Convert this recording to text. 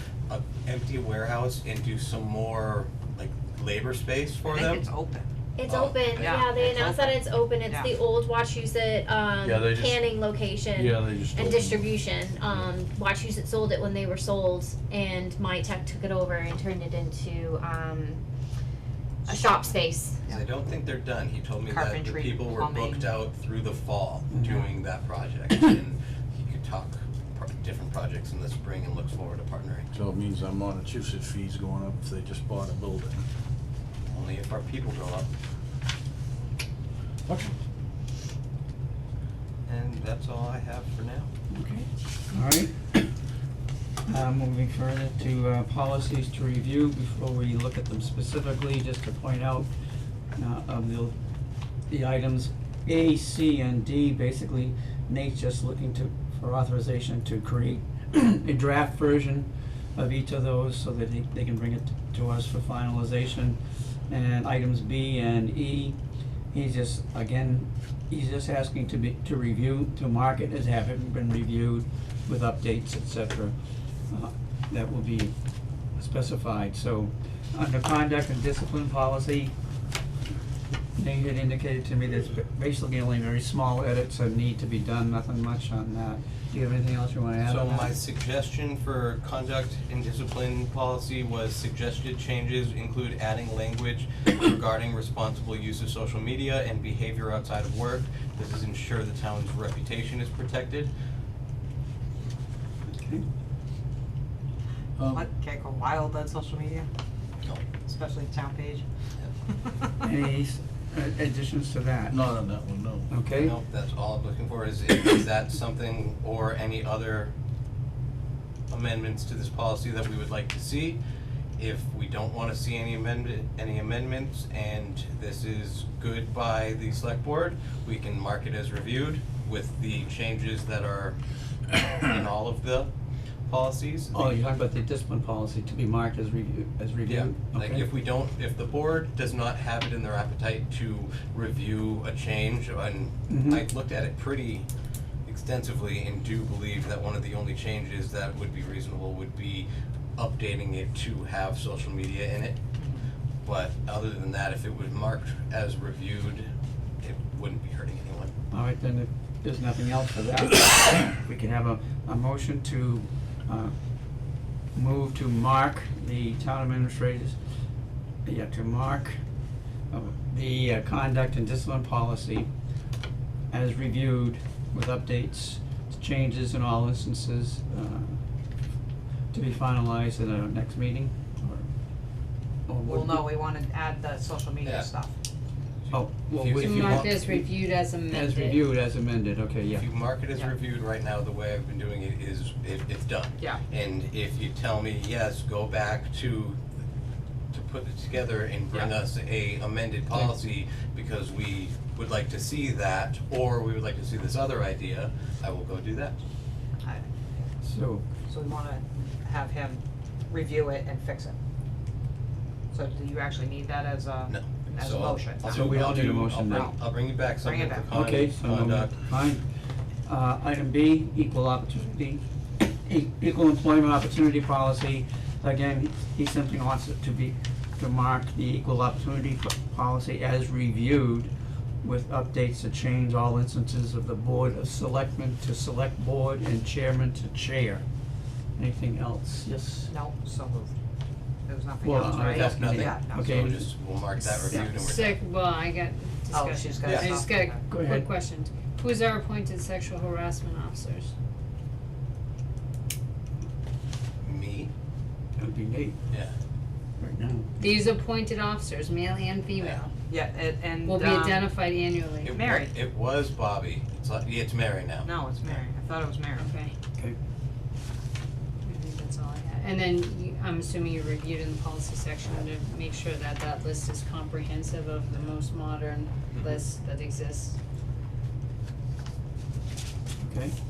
a empty warehouse into some more like labor space for I them. think it's open. It's Oh, open. yeah, Yeah, they it's announced that it's open. It's Yeah. the old Wachusett um, Yeah, they just- canning location Yeah, they just. and opened. distribution. Um, Wachusett sold it when they were sold, and My Tech took it over and turned it into um, a shop space. I don't think they're done. He told me that the Carpentry, people were plumbing. booked out through the fall doing that project. And he could talk pro- different projects in the spring and looks forward to partnering. So it means our Montechusett fee's going up if they just bought a building. Only if our people grow up. Okay. And that's all I have for now. Okay, all right. Uh, moving further to, uh, policies to review before we look at them specifically, just to point out, uh, of the, the items A, C, and D, basically Nate's just looking to, for authorization to create a draft version of each of those so that they, they can bring it to us for finalization. And items B and E, he's just, again, he's just asking to be, to review, to mark it as having been reviewed with updates, et cetera, uh, that will be specified, so, under conduct and discipline policy, Nate had indicated to me there's basically only very small edits that need to be done, nothing much on that. Do you have anything else you wanna add So on that? my suggestion for conduct and discipline policy was suggested changes include adding language regarding responsible use of social media and behavior outside of work. This is ensure the town's reputation is protected. Okay. Um, Um, What, can't go wild on social media, No. especially the town page. Any s- a- additions to that? Not on that one, no. Okay, Nope, that's all I'm looking for is, is that something or any other amendments to this policy that we would like to see? If we don't wanna see any amendment, any amendments, and this is good by the select board, we can mark it as reviewed with the changes that are in all of the policies. oh, you're talking about the discipline policy to be marked as review, as Yeah, reviewed? like Okay. if we don't, if the board does not have it in their appetite to review a change, and Mhm. I looked at it pretty extensively and do believe that one of the only changes that would be reasonable would be updating it to have social media in it. But other than that, if it was marked as reviewed, it wouldn't be hurting anyone. All right, then if there's nothing else for that, we can have a, a motion to, uh, move to mark the town administrators, yeah, to mark uh, the uh, conduct and discipline policy as reviewed with updates, changes in all instances, uh, to be finalized at our next meeting, or, or Well, would no, we wanna add the social Yeah. media stuff. Oh, well, If you- if if you you Marked want- want, as reviewed as amended. as reviewed, as amended, okay, yeah. If you mark it as Yeah. reviewed right now, the way I've been doing it is, it, it's done. Yeah. And if you tell me, yes, go back to, to put it together and bring Yeah. us a amended policy because we would like to see that, or we would like to see this other idea, I will go do that. I- So, So we wanna have him review it and fix it. So do you actually need that as a, No. as a So I'll- motion? I'll So do- we don't I'll need a do- I'll motion bring- now. I'll bring you back Bring something it for back. con- Okay, so we'll move- conduct. fine. Uh, item B, equal opportunity, e- equal employment opportunity policy. Again, he simply wants it to be, to mark the equal opportunity p- policy as reviewed with updates to change all instances of the board of selectmen to select board and chairman to chair. Anything else? Yes. No, so moved. There was nothing Well, else, I- right? That's nothing. Yeah, no. So Okay. we'll just, we'll mark that reviewed and we're done. Sick, well, I got Oh, discussion. she's got I just got something. a Go ahead. quick question. Who's our appointed sexual harassment officers? Me, That would be Nate yeah. right now. These appointed officers, male and female, Yeah, and, and, will be um, identified It annually. wa- Mary. It was Bobby, it's like, yeah, it's Mary now. No, it's Mary. I thought it was Mary. Okay. Okay. I think that's all I had. And then you, I'm assuming you reviewed in the policy section to make sure that that list is comprehensive of the most modern Mm-hmm. list that exists. Okay.